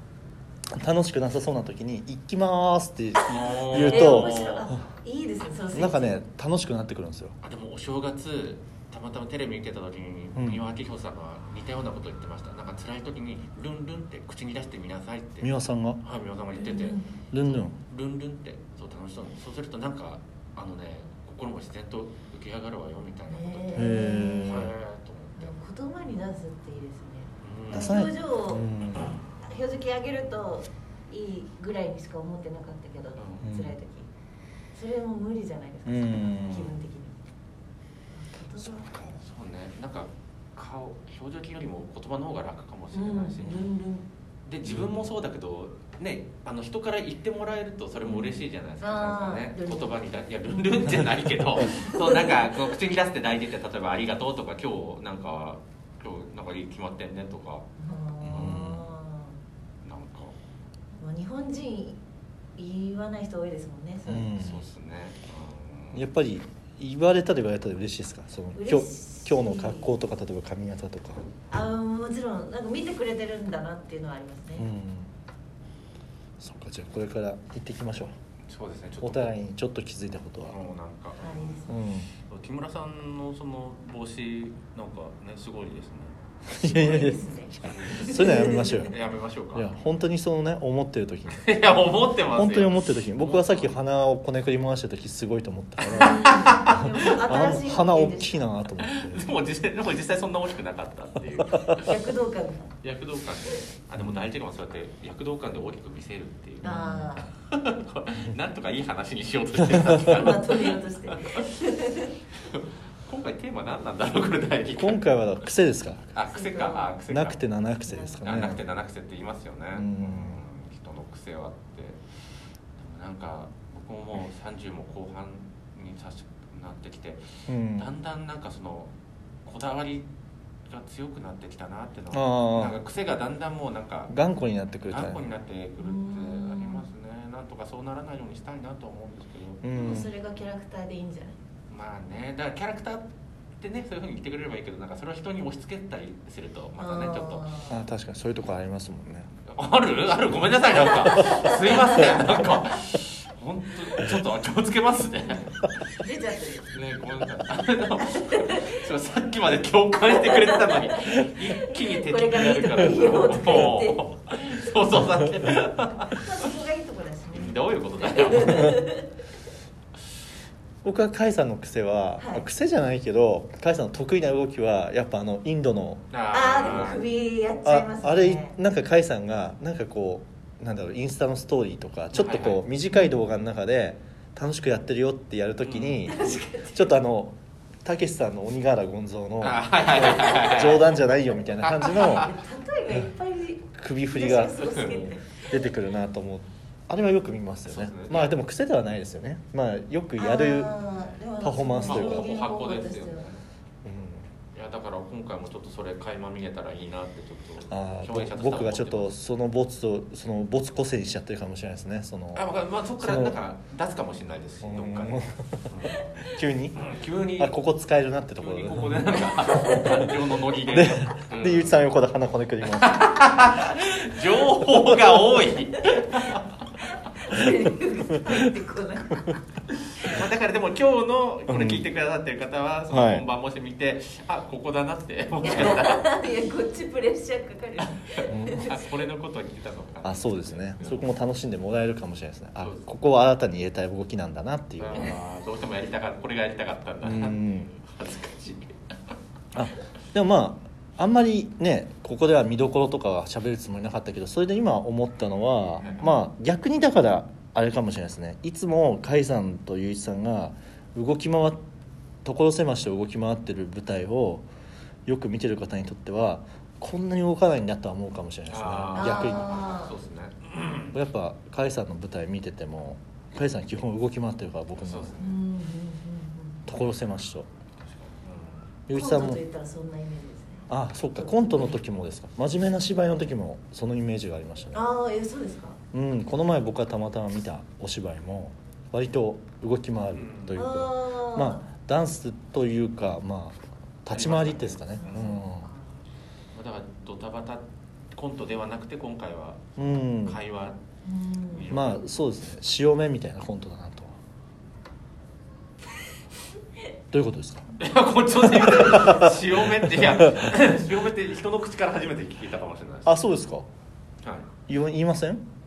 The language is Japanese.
楽しその楽しくなさそうな時に「行きます」って言うえーと面白いあいいですねそのスイッチなんかね楽しくなってくるんですよあでもお正月たまたまテレビ見てた時にうん三輪明宏さんが似たようなこと言ってました、なんか辛い時にルンルンって口に出してみなさいって美はい輪さんが三輪さんが言ってて、うんルンルンルンルンってそう楽しそうにそうするとなんかあのね心も自然と浮き上がるわよみたいなことってへへええと思っでも言葉に出すっていいですねて出さない表情をうん表情筋上げるといいぐらいにしか思ってなかったけど、うん辛い時それも無理じゃないですか、うん気分的にそうかそうねなんか顔表情筋よりも言葉の方が楽かもしうれん、ないし、ルンルンで自分もそうだけどねあの人から言ってもらえるとそれも嬉しいじゃないですか,、うんなんかあねー言葉にだいやルンルンじゃないけど そうなんかこう口に出して大事って例えば「ありがとう」とか「今日なんか今日なんかいい決まってんね」とかあなんか、ーまあ日本人言わない人多いですもんねそれうんそうっすね、うんやっぱり言われたら言われたら嬉しいですかその今日嬉しい今日の格好とか例えば髪型とか、あーもちろんなんか見てくれてるんだなっていうのはありますね、うんそうかじゃあこれから行ってきましょうそうですねちょおっと互いにちょっと気づいたことはもうなんかあいいですうねん木村さんのその帽子なんかねすごいですいやいやいいやいですねそういうのはやめましょうよねやめましょうかいや本当にそのね思ってる時にいや思って ますよ本当に思ってる時に僕はさっき鼻をこねくり回した時すごいと思った からでもあ新しい 鼻大きいななと思ってで も実際でも実際そんな大きくなかったっていう躍動感が躍動感であでも大事かもそうやって躍動感で大きく見せるっていうああなんとかいい話にしようとしてたんですけま どとめようとして。今回テーマ何なんだろうこれ大事今回は癖ですかあ癖かあ癖かなくて七癖ですかあねなくて七癖って言いますよね、うん人の癖はあってでもなんか僕ももう30も後半に差しなってきて、うんだんだんなんかそのこだわりが強くなってきたなっていうあのーはなんか癖がだんだんもうなんか頑固になってくるタイ頑プ固になってくるってありますねなんとかそうならないようにしたいなと思うんですけど、うんそれがキャラクターでいいんじゃない。まあねだからキャラクターってねそういうふうに言ってくれればいいけどなんかそれを人に押し付けたりするとまたねちょっとあ確かにそういうとこありますもんねあるあるごめんなさいなんかすいませんなんか本当ちょっと気をつけますねねと。出ちゃってるよ。ごめんなさいあの そうさっきまで共感してくれてたのに一気に敵になるからこれがいいとこだよとかそうそうさっきまあ、そこがいいとこだしね。どういうことだよ 僕は甲斐さんの癖は、はい癖じゃないけど甲斐さんの得意な動きはやっぱあのインドのああ、でもー首やっちゃいまあすね。あれなんか甲斐さんがなんかこうなんだろうインスタのストーリーとかちょっとこう、はいはい短い動画の中で楽しくやってるよってやるときに、ちょっとあのたけしさんの鬼瓦権蔵のあはいはいはいはいはい冗談じゃないよみたいな感じ の例えばいっぱい。首振りが私すごい好きで出てくるなと思うあれはよく見ますよねそうですねまあでも癖ではないですよねまあよくやる、あーでもパフォーマンスというかまあお箱ですよねういやだから今回もちょっとそれ垣間見れたらいいなってちょっん、あとー共演者としては思てます僕がちょっとそのボツとそのボツ個性にしちゃってるかもしれないですねそのあわかるまあそこからなんか出すかもしれないですしどっかうんで急にうん急にあここ使えるなってところ急でにここでなんか感情のノリででうでゆうちさんは横で鼻こねくります情報が多い入ってこない まあ、だからでも今日のこれ聞いてくださってる方はそのはい本番もし見て、あここだなってもしか したらいやこっちプレッシャーかかるあこれのことを聞いたのかなあそうですねそこも楽しんでもらえるかもしれないですねあそうですここは新たに入れたい動きなんだなっていうあーどうしてもやりたかったこれがやりたかったんだな うん恥ずかしいあでもまああんまりねここでは見どころとかは喋るつもりなかったけどそれで今思ったのはまあ逆にだからあれかもしれないですねいつも甲斐さんと雄一さんが動き回っ所狭しと動き回ってる舞台をよく見てる方にとってはこんなに動かないんだとは思うかもしれないですねあー逆にあーそうですねやっぱ甲斐さんの舞台見てても甲斐さん基本動き回ってるから僕そうもですねうんうんうん所狭しと確かう雄ん一コンさトんとも言ったらそんなイメージですねあそっかコントの時もですか真面目な芝居の時もそのイメージがありましたねああえそうですかうん、この前僕がたまたま見たお芝居も割と動き回るというか、あーまあダンスというかまあ立ち回りですかねにうんまあだからドタバタコントではなくて今回はうん、うん会話、 うんまあそうですね潮目みたいなコントだなとどういうことですかいやこっちのせい で潮目っていや 潮目って人の口から初めて聞いたかもしれないですあそうですかはい言わ言いません